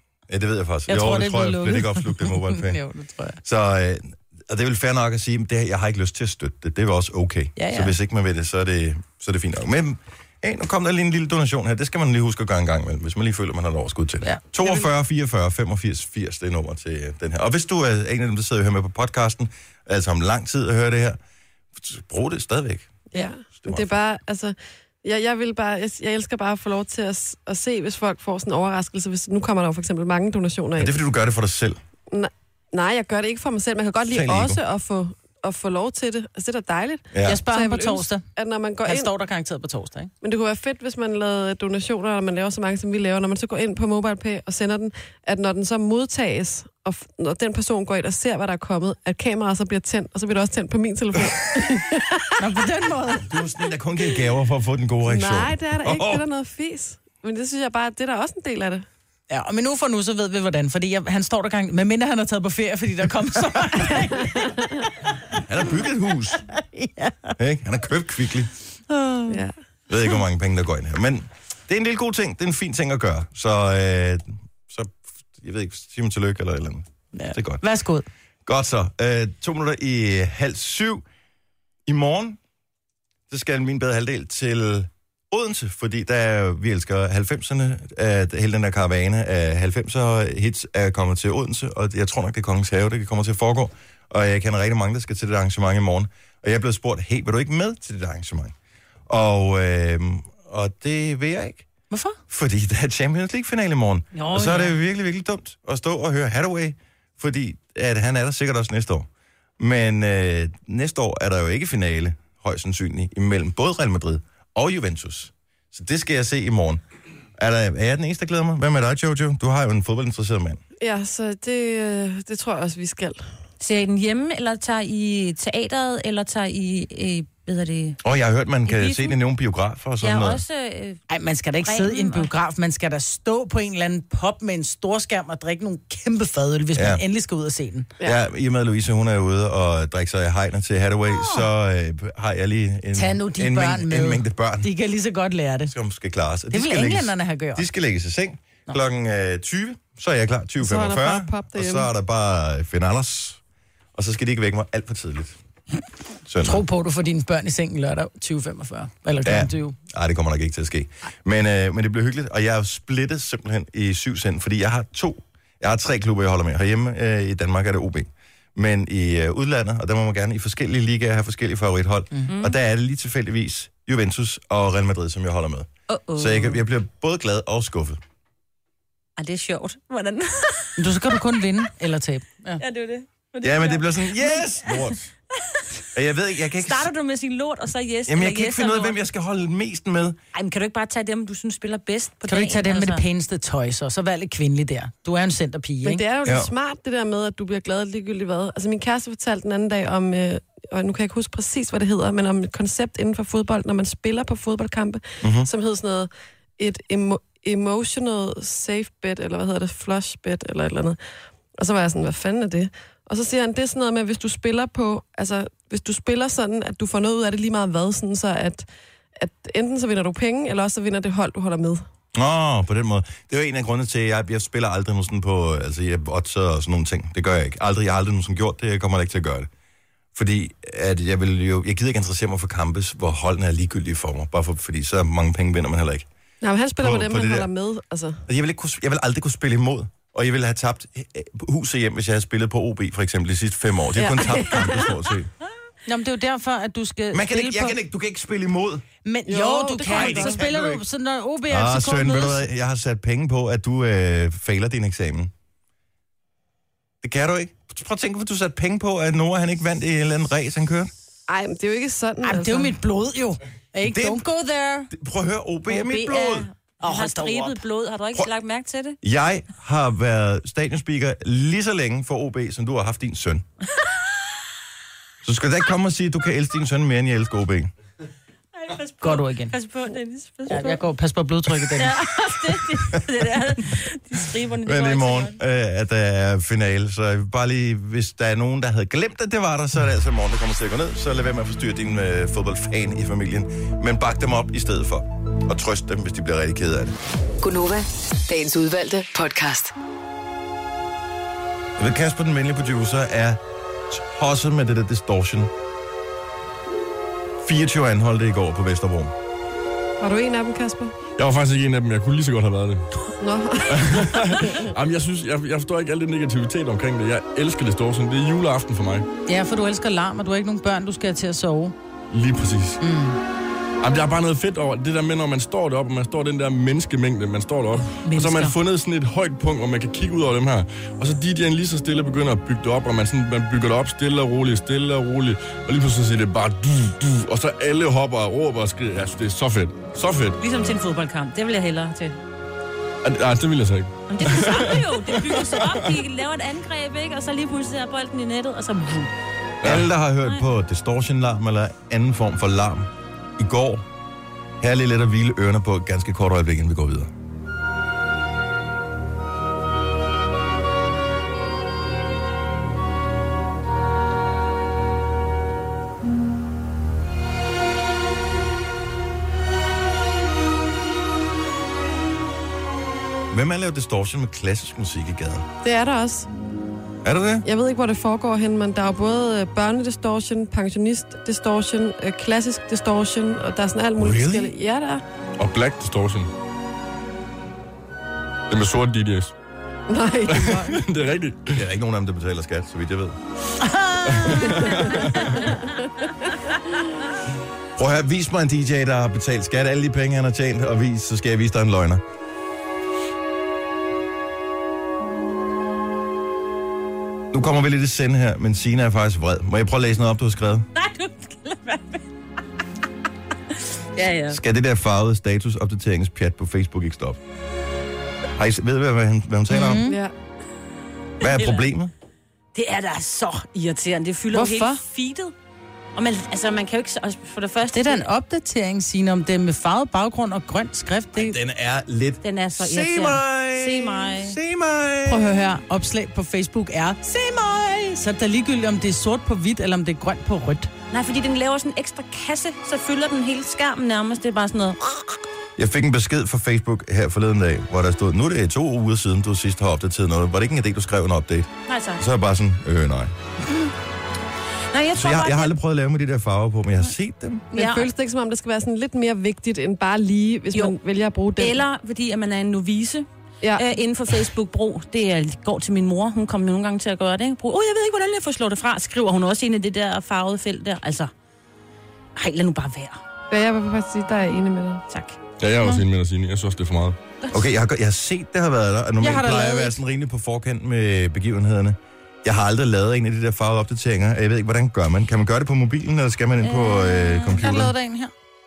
Ja, det ved jeg faktisk. Jeg jo, tror, det, det er tror jeg. blevet Blev lukket. det ikke opslugt af MobilePay? jo, det tror jeg. så, øh, og det er vel fair nok at sige, at jeg har ikke lyst til at støtte det. Det er vel også okay. Ja, ja. Så hvis ikke man vil det, så er det, så er det fint nok. Men hey, nu kom der lige en lille donation her. Det skal man lige huske at gøre en gang imellem, hvis man lige føler, man har et overskud til det. Ja. 42, 44, 85, 80, det er nummer til øh, den her. Og hvis du er en af dem, der sidder her med på podcasten, altså om lang tid at høre det her, så brug det stadigvæk. Ja, det var det er bare, altså... Jeg, jeg, vil bare, jeg, jeg elsker bare at få lov til at, s- at se, hvis folk får sådan en overraskelse. Hvis, nu kommer der jo for eksempel mange donationer Men ind. det er, fordi du gør det for dig selv. Nej, jeg gør det ikke for mig selv. Man kan godt lide Total ego. også at få, at få lov til det. Altså, det er da dejligt. Ja. Jeg spørger Så ham jeg på vil ønske- torsdag. At når man går Han ind... står der garanteret på torsdag, ikke? Men det kunne være fedt, hvis man lavede donationer, eller man laver så mange, som vi laver, når man så går ind på MobilePay og sender den, at når den så modtages, og f- når den person går ind og ser, hvad der er kommet, at kameraet så bliver tændt, og så bliver det også tændt på min telefon. Nå, på den måde. Du er sådan en, der kun giver gaver for at få den gode reaktion. Nej, det er der ikke. Det er der Åh, noget fis. Men det synes jeg bare, det er der også en del af det. Ja, og men nu for nu, så ved vi hvordan, fordi jeg, han står der gang, men mindre han har taget på ferie, fordi der kom så Han har bygget et hus. ja. Ah. Ikke? Han har købt kvickly. Ja. Jeg ved ikke, hvor mange penge, der går ind her. Men det er en lille god ting. Det er en fin ting at gøre. Så, øh, så jeg ved ikke, sig mig tillykke eller et eller andet. Ja. Det er godt. Værsgo. Godt så. Øh, to minutter i halv syv. I morgen, så skal min bedre halvdel til Odense, fordi der er, vi elsker 90'erne. At hele den der karavane af 90'er hits er kommet til Odense, og jeg tror nok, det er Kongens Have, det kommer til at foregå. Og jeg kender rigtig mange, der skal til det arrangement i morgen. Og jeg er blevet spurgt, hey, vil du ikke med til det arrangement? Og, øh, og det vil jeg ikke Hvorfor? fordi der er Champions League-finale i morgen. Nå, og så er ja. det virkelig, virkelig dumt at stå og høre Hathaway, fordi at han er der sikkert også næste år. Men øh, næste år er der jo ikke finale, højst sandsynligt, imellem både Real Madrid og Juventus. Så det skal jeg se i morgen. Er, der, er jeg den eneste, der glæder mig? Hvad med dig, Jojo? Du har jo en fodboldinteresseret mand. Ja, så det, øh, det tror jeg også, vi skal. Ser I den hjemme, eller tager I teateret, eller tager I, øh, hvad hedder det, Og jeg har hørt, man kan biffen? se den i nogle biografer og sådan jeg er noget. også, øh, Ej, man skal da ikke sidde i en biograf, man skal da stå på en eller anden pop med en storskærm og drikke nogle kæmpe fadøl, hvis Ja. ja. man endelig skal ud og se den. Ja. ja, i og med at Louise, hun er ude og drikker sig af hejner til Hathaway, oh. så øh, har jeg lige en, Tag nu de en, børn mængde, med. en mængde børn. De kan lige så godt lære det. som skal klare sig. Det vil englænderne have gjort. De skal lægges i seng klokken øh, 20, så er jeg klar 20.45, Så er der bare pop og så derhjemme. er der bare øh, finalers, og så skal de ikke vække mig alt for tidligt. Søndag. Tro på, at du får dine børn i sengen lørdag 2045. Eller Ja. ja. 20. Nej, det kommer nok ikke til at ske. Men, øh, men det bliver hyggeligt, og jeg er jo splittet simpelthen i syv sind, fordi jeg har to, jeg har tre klubber, jeg holder med. Herhjemme øh, i Danmark er det OB. Men i øh, udlandet, og der må man gerne i forskellige ligaer have forskellige favorithold. Mm-hmm. Og der er det lige tilfældigvis Juventus og Real Madrid, som jeg holder med. Uh-oh. Så jeg, kan- jeg bliver både glad og skuffet. Ej, det er sjovt. Hvordan? Men Du skal du kun vinde eller tabe. Ja. ja, det er jo det. Ja, men det bliver sådan, yes, lort. Og jeg ved ikke, jeg kan ikke... Starter du med sin lort, og så yes? Jamen, eller jeg kan yes ikke finde ud af, eller hvem jeg skal holde mest med. Ej, men kan du ikke bare tage dem, du synes spiller bedst på altså? Kan du ikke tage den med det pæneste tøj, så? Så vær lidt kvindelig der. Du er en centerpige, altså. Men det ikke? er jo Ja. ja. smart, det der med, at du bliver glad ligegyldigt hvad. Altså, min kæreste fortalte den anden dag om, øh, og nu kan jeg ikke huske præcis, hvad det hedder, men om et koncept inden for fodbold, når man spiller på fodboldkampe, Mhm. mm-hmm. som hedder sådan noget, et emo- emotional safe bet, eller hvad hedder det, flush bet, eller et eller andet. Og så var jeg sådan, hvad fanden er det? Og så siger han, det er sådan noget med, hvis du spiller på, altså, hvis du spiller sådan, at du får noget ud af det lige meget hvad, sådan så at, at enten så vinder du penge, eller også så vinder det hold, du holder med. Nå, på den måde. Det er jo en af grundene til, at jeg, jeg spiller aldrig nogen sådan på øh, altså, jeg, odds og sådan nogle ting. Det gør jeg ikke. Aldrig, jeg har aldrig nogen sådan gjort det. Jeg kommer heller ikke til at gøre det. Fordi at jeg, vil jo, jeg gider ikke interessere mig for kampe, hvor holdene er ligegyldige for mig. Bare for, fordi så mange penge vinder man heller ikke. Nej, men han spiller på, På- på dem, på han det der. holder med, altså. Altså, Jeg vil, ikke kunne, jeg vil aldrig kunne spille imod. Og jeg ville have tabt øh, huset hjem, hvis jeg havde spillet på OB, for eksempel, de sidste fem år. Det er ja. Ja. kun tabt kampe, stort set. Nå, men det er jo derfor, at du skal Man kan spille ikke, jeg på... kan ikke, du kan ikke spille imod. Men jo, Jo, du det kan. kan ikke. du så godt. spiller Det kan du, så når OB og Ah, FCK Søren, ved du mødes... hvad, jeg har sat penge på, at du øh, fejler din eksamen. Det kan du ikke. Prøv at tænke, at du satte penge på, at Nora han ikke vandt i en eller anden race, han kørte. Ej, men det er jo ikke sådan, altså. Ej, men det er jo mit blod, jo. Ikke? Det- Don't go there. Det- Prøv at høre, OB, OB er mit blod. Åh, oh, hold har da op. stribet blod. Har du ikke Prøv- lagt mærke til det? Jeg har været stadionspeaker lige så længe for OB, som du har haft din søn. Så skal du da ikke komme og sige, at du kan elske din søn mere, end jeg elsker OB. Ej, pas på. Går du igen? Pas på, Dennis. Pas Ja, på. jeg går pas på blodtrykket, den. Ja, det, det, det, er de striberne. Men det er i går morgen, ikke så øh, at der er finale. Så jeg vil bare lige, hvis der er nogen, der havde glemt, at det var der, så er det altså i morgen, der kommer til at gå ned. Så lad være med at forstyrre din øh, fodboldfan i familien. Men bak dem op i stedet for. Og trøst dem, hvis de bliver rigtig kede af det. Gunova, dagens udvalgte podcast. Jeg ved, Kasper, den venlige producer, er tosset med det der distortion. 24 anholdte i går på Vesterbro. Var du en af dem, Kasper? Jeg var faktisk ikke en af dem. Jeg kunne lige så godt have været det. Nå, Jamen, jeg, synes, jeg, jeg forstår ikke al den negativitet omkring det. Jeg elsker distortion. Det er juleaften for mig. Ja, for du elsker larm, og du har ikke nogen børn, du skal have til at sove. Lige præcis. Mm. Jamen, der er bare noget fedt over det der med, når man står deroppe, og man står den der menneskemængde, man står deroppe. Mennesker. Og så har man Mennesker. fundet sådan et højt punkt, hvor man kan kigge ud over dem her. Og så DJ'en lige så stille begynder at bygge det op, og man, sådan, man bygger det op stille og roligt, stille og roligt. Og lige pludselig så siger det bare du, du, og så alle hopper og råber og skriger. Jeg synes, det er så fedt. Så fedt. godt. Ligesom til en fodboldkamp. Det vil jeg hellere til. Ej, det vil jeg så ikke. Men det er det samme jo. Det bygger sig op. De laver et angreb, ikke? Og så lige pludselig er bolden i nettet, og så... Alle, der har hørt på distortion-larm eller anden form for larm i går, her er lige let at hvile ørerne på et ganske kort øjeblik, inden vi går videre. Hvem har lavet distortion med klassisk musik i gaden? det er der også. Er det det? Jeg ved ikke, hvor det foregår hen, men der er jo både øh, børnedistortion, pensionist-distortion, øh, klassisk distortion, og der er sådan alt muligt Really? forskelligt. Ja, der er. Og Black Distortion. Det med sorte DJ's. Nej, det er løgn. det er rigtigt. Der er ikke nogen af dem, der betaler skat, så vidt jeg ved. Prøv at høre, vis mig en DJ, der har betalt skat alle de penge, han har tjent, og vis, så skal jeg vise dig en løgner. Nu kommer vi lidt i send her, men Sina er faktisk vred. Må jeg prøve at læse noget op, du har skrevet? Nej, du skal lade være med. Ja, ja. Skal det der farvede statusopdateringspjat på Facebook ikke stoppe? Har I, ved I, hvad, han- hvad hun taler Mhm. mm-hmm. om? Ja. Hvad er problemet? Det er da så irriterende. Det fylder Hvorfor? jo hele feedet. Og man, altså, man kan jo ikke... s- også For det første... Det er da en opdatering, Signe, om det er med farvet baggrund og grøn skrift. Det... Den er lidt... Den er så Se irriterende. mig! Se mig. Se mig! Prøv at høre her. Opslag på Facebook er, se mig! Så er det da ligegyldigt, om det er sort på hvidt, eller om det er grønt på rødt. Nej, fordi den laver sådan en ekstra kasse, så fylder den hele skærmen nærmest. Det er bare sådan noget... Jeg fik en besked fra Facebook her forleden dag, hvor der stod, nu er det to uger siden, du sidst har opdateret noget. Var det ikke en idé, du skrev en update? Nej, tak. Så er jeg bare sådan, øh nej. Nej, jeg Så tror Altså, jeg, bare, jeg har aldrig prøvet at lave med de der farver på, men jeg har set dem. Men ja. føles det ikke, som om det skal være sådan lidt mere vigtigt, end bare lige, hvis Jo. jo. man vælger at bruge den? Eller fordi, at man er en novise Ja. ja. øh, inden for Facebook-brug. Det er, går til min mor. Hun kommer nogle gange til at gøre det. Ikke? Brug. Oh, jeg ved ikke, hvordan jeg får slået det fra, skriver hun også ind i det der farvede felt der. Altså, ej, lad nu bare være. Ja, jeg vil faktisk sige, der er jeg enig med dig. Tak. Jeg Ja, jeg er også enig med dig, Signe. Jeg synes også, det er for meget. Okay, jeg har, jeg har set, det har været der, og normalt Jeg har da plejer jeg at lavet være et. sådan rimelig på forkant med begivenhederne. Jeg har aldrig lavet en af de der farvede opdateringer. Jeg ved ikke, hvordan gør man? Kan man gøre det på mobilen, eller skal man ind på øh, Jeg har lavet computeren? der en her.